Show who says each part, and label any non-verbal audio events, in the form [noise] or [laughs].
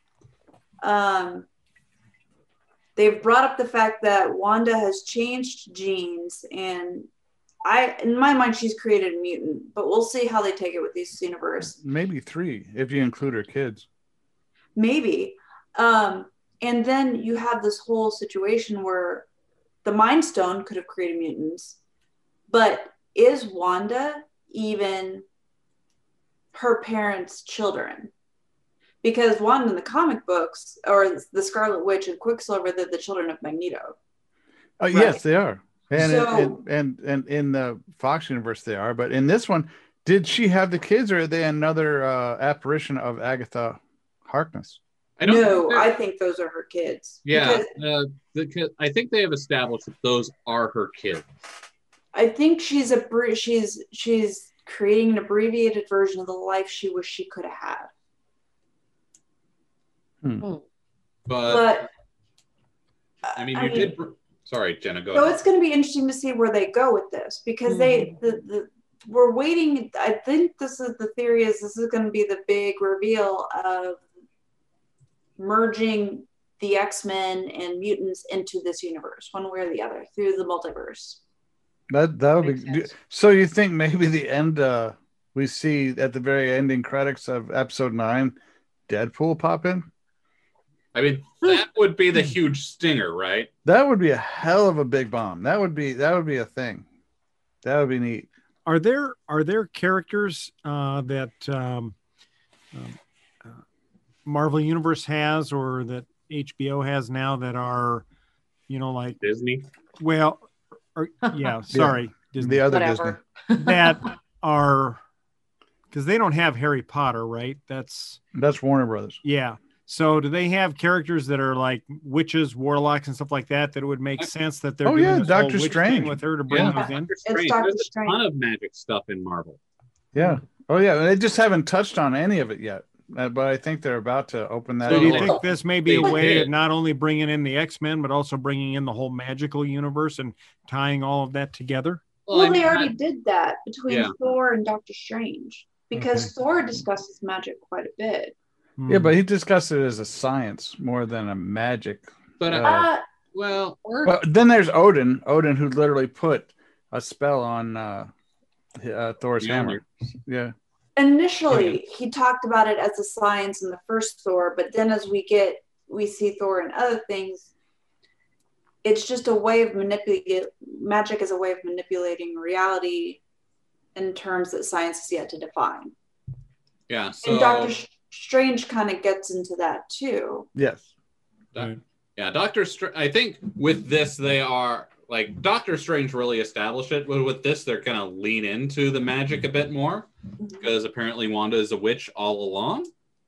Speaker 1: Um, they've brought up the fact that Wanda has changed genes, and I, in my mind, she's created a mutant. But we'll see how they take it with this universe.
Speaker 2: Maybe three if you include her kids.
Speaker 1: maybe um and then you have this whole situation where the mind stone could have created mutants but is wanda even her parents children because wanda in the comic books or the scarlet witch and quicksilver they're the children of magneto
Speaker 2: Oh
Speaker 1: Right.
Speaker 2: yes, they are. And,
Speaker 1: So-
Speaker 2: and and and in the Fox universe they are, but in this one, did she have the kids or are they another uh, apparition of Agatha Harkness?
Speaker 3: I don't
Speaker 1: no
Speaker 3: think that-
Speaker 1: i think those are her kids
Speaker 3: yeah,
Speaker 1: Because
Speaker 3: uh, the, kid- I think they have established that those are her kids.
Speaker 1: i think she's a abbre- she's she's creating an abbreviated version of the life she wished she could have had
Speaker 3: But,
Speaker 1: but
Speaker 3: I mean, you did. br- Sorry, Jenna, go
Speaker 1: So
Speaker 3: ahead.
Speaker 1: it's going to be interesting to see where they go with this because they the, the we're waiting. I think this is the theory is this is going to be the big reveal of merging the X Men and mutants into this universe, one way or the other, through the multiverse.
Speaker 2: That that would
Speaker 4: Makes
Speaker 2: be
Speaker 4: sense.
Speaker 2: so you think maybe the end uh, we see at the very ending credits of episode nine, Deadpool pop in?
Speaker 3: I mean, that would be
Speaker 1: [clears throat]
Speaker 3: the huge stinger, right?
Speaker 2: That would be a hell of a big bomb. That would be that would be a thing. That would be neat.
Speaker 5: are there are there characters uh, that um, um, uh, Marvel Universe has or that HBO has now that are you know like
Speaker 3: Disney.
Speaker 5: well or, [laughs] yeah sorry Disney
Speaker 2: The other Disney.
Speaker 4: Whatever.
Speaker 5: that are because they don't have Harry Potter right that's
Speaker 2: That's Warner Brothers.
Speaker 5: yeah so do they have characters that are like witches warlocks and stuff like that that it would make sense that they're
Speaker 2: Oh,
Speaker 5: doing
Speaker 2: yeah,
Speaker 5: this whole
Speaker 2: Doctor
Speaker 5: witch thing
Speaker 2: Strange.
Speaker 5: with her to bring
Speaker 3: Yeah.
Speaker 5: those in
Speaker 3: Doctor Strange.
Speaker 1: Doctor
Speaker 3: There's a ton
Speaker 1: Strange.
Speaker 3: of magic stuff in Marvel.
Speaker 2: Yeah. Oh yeah. They just haven't touched on any of it yet, uh, but I think they're about to open that.
Speaker 5: So do you
Speaker 2: up.
Speaker 3: Well,
Speaker 5: think this may be a
Speaker 3: they
Speaker 5: way
Speaker 3: did.
Speaker 5: of not only bringing in the X Men, but also bringing in the whole magical universe and tying all of that together?
Speaker 1: Well,
Speaker 3: I
Speaker 1: they
Speaker 3: mean,
Speaker 1: already did that between
Speaker 3: Yeah.
Speaker 1: Thor and Doctor Strange because Thor discusses magic quite a bit.
Speaker 2: yeah, but he discussed it as a science more than a magic.
Speaker 3: But
Speaker 2: Uh,
Speaker 3: uh,
Speaker 1: Uh,
Speaker 3: well,
Speaker 4: Or
Speaker 2: But then there's Odin. Odin, who literally put a spell on uh, uh, Thor's
Speaker 3: Yeah.
Speaker 2: hammer. Yeah.
Speaker 1: initially he talked about it as a science in the first thor but then as we get we see thor and other things it's just a way of manipulating magic is a way of manipulating reality in terms that science has yet to define
Speaker 3: yeah.
Speaker 1: and
Speaker 3: So
Speaker 1: doctor Sh- strange kind of gets into that too
Speaker 2: Yes.
Speaker 3: Yeah, Doctor. Str- I think with this they are like Doctor Strange really established it. But with this, they're gonna lean into the magic a bit more
Speaker 1: Mm-hmm.
Speaker 3: because apparently Wanda is a witch all along.